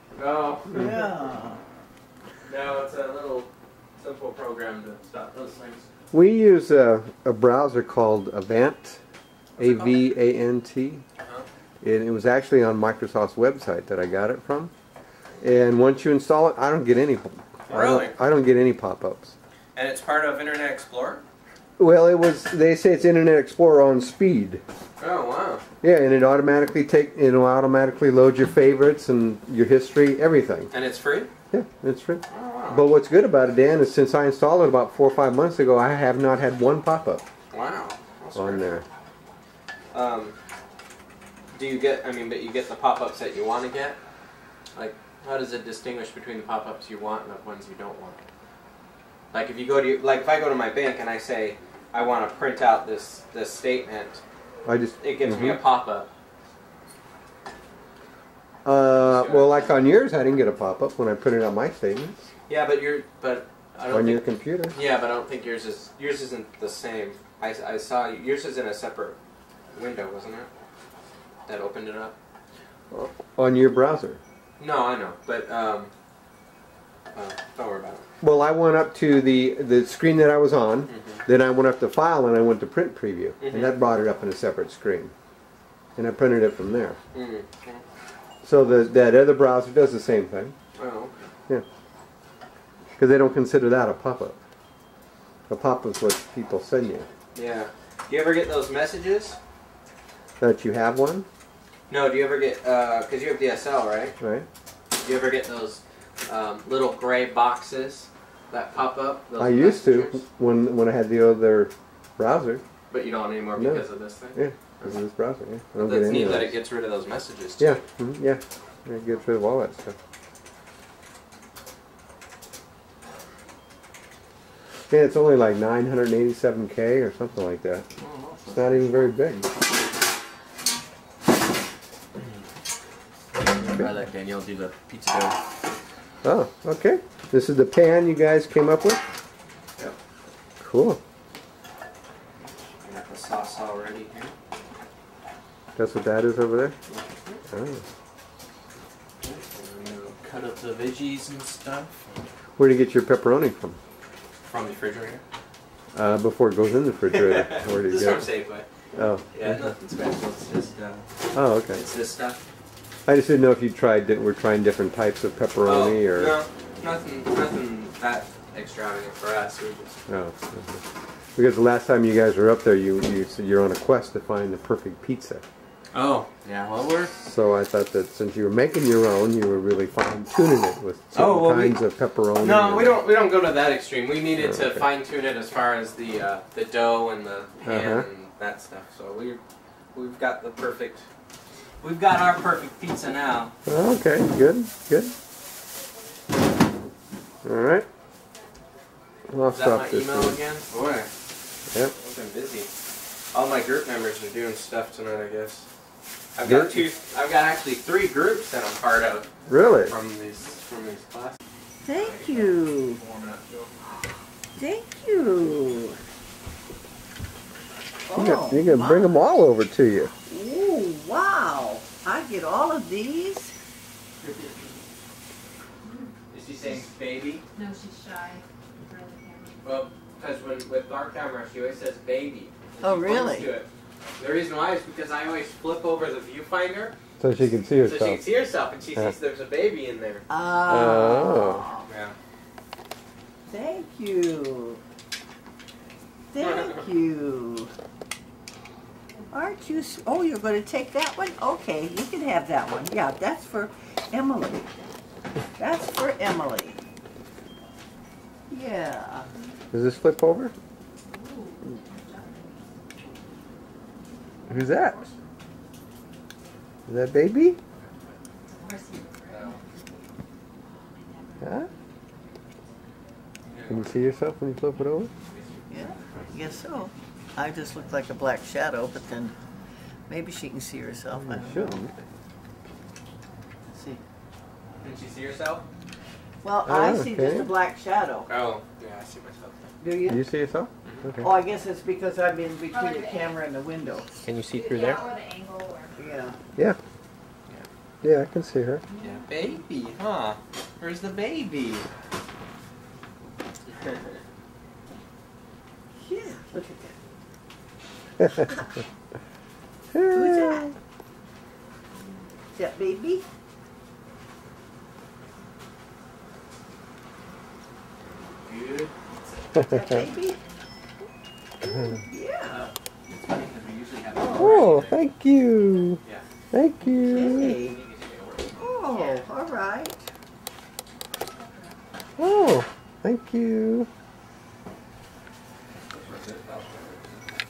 Oh. Yeah. No, it's a little simple program to stop those things. We use a, a browser called Avant, What's A it called? V A N T. Uh-huh. And it was actually on Microsoft's website that I got it from. And once you install it, I don't get any. I Really? don't, I don't get any pop-ups. And it's part of Internet Explorer. Well, it was. They say it's Internet Explorer on speed. Oh wow. Yeah, and it automatically take. It'll automatically load your favorites and your history, everything. And it's free. Yeah, it's free. Oh wow. But what's good about it, Dan, is since I installed it about four or five months ago, I have not had one pop-up Wow. That's on great. there. Um, do you get? I mean, but you get the pop-ups that you want to get. Like, how does it distinguish between the pop-ups you want and the ones you don't want? Like, if you go to like, if I go to my bank and I say I want to print out this this statement, I just. it gives me a Mhm. pop-up. Uh, well, like on yours, I didn't get a pop-up when I printed out my statements Yeah, but you're but I don't on your think. computer. Yeah, but I don't think yours is yours isn't the same. I, I saw yours is in a separate window, wasn't it? That opened it up. On your browser. No, I know, but um, uh, don't worry about it. Well, I went up to the the screen that I was on. Mhm. Then I went up to File and I went to Print Preview, Mhm. and that brought it up in a separate screen. And I printed it from there. Mm. So the, that other browser does the same thing Oh, Yeah. because they don't consider that a pop-up. A pop-up is what people send you. yeah. Do you ever get those messages? That you have one, No. Do you ever get because you have DSL, right? right? Do you ever get those um, little gray boxes that pop up? Those I used to when when I had the other browser. but you don't anymore No. because of this thing. Yeah, because of this browser. Yeah, I don't That's get neat that it gets rid of those messages. Too. Yeah, mhm, yeah. It gets rid of all that stuff. Yeah, it's only like 987k or something like that. It's not even very big. I let Danielle do the pizza dough. Oh, okay. This is the pan you guys came up with? Yep. Cool. Got the sauce already here. That's what that is over there? Oh. Cut up the veggies and stuff Where do you get your pepperoni from? from the refrigerator. Uh, before it goes in the refrigerator. Where do you this get from it? Safeway. Oh. Yeah, nothing special. It's just uh, Oh, okay. it's this stuff. I just didn't know if you tried, we're trying different types of pepperoni oh, or. no, nothing, nothing that extravagant for us. We just Oh, okay. Because the last time you guys were up there, you you said you're on a quest to find the perfect pizza. oh yeah, well we're So I thought that since you were making your own, you were really fine tuning it with certain Oh, well, we- kinds of pepperoni. No, we don't. We don't go to that extreme. We needed Oh, to fine tune it as far as the uh, the dough and the pan Uh-huh. and that stuff. So we we've got the perfect. We've got our perfect pizza now. Oh, okay, good, good. All right. Well, I'll Is that my this. email one. again? Boy, Yep. I've been busy. All my group members are doing stuff tonight. I guess. I've Group? got two. I've got actually three groups that I'm part of Really? from these from these classes. Thank you. Thank you. You got, you can bring oh, them all over to you. Oh, wow. I get all of these? Is she saying baby? No, she's shy. for the camera. Well, because when with our camera, she always says baby. Oh, really? The reason why is because I always flip over the viewfinder So she can see herself. so she can herself. see herself, and she Yeah. sees there's a baby in there. Oh. Yeah. Thank you. Thank you. Aren't you? Oh, you're going to take that one? Okay, you can have that one. Yeah, that's for Emily. That's for Emily. Yeah. Does this flip over? Who's that? Is that baby? Huh? Can you see yourself when you flip it over? Yeah, I guess so. I just look like a black shadow, but then maybe she can see herself. Oh, I don't know. shouldn't. See. Can she see herself? Well, Oh, I see just a black shadow. Oh, yeah, I see myself. Do Do you? you see yourself? Mm-hmm. Oh, Okay. I guess it's because I'm in between Probably the the camera and the window. Can you see Yeah, or the angle, or Yeah. Yeah. Yeah, I can see her. Yeah, baby, huh? Where's the baby? Yeah, look at that. Who's that? Is that baby? Good. Is that baby? Yeah. It's funny because we usually have. oh, thank you. Yeah. Thank you. Hey. Oh, all right. Oh, thank you.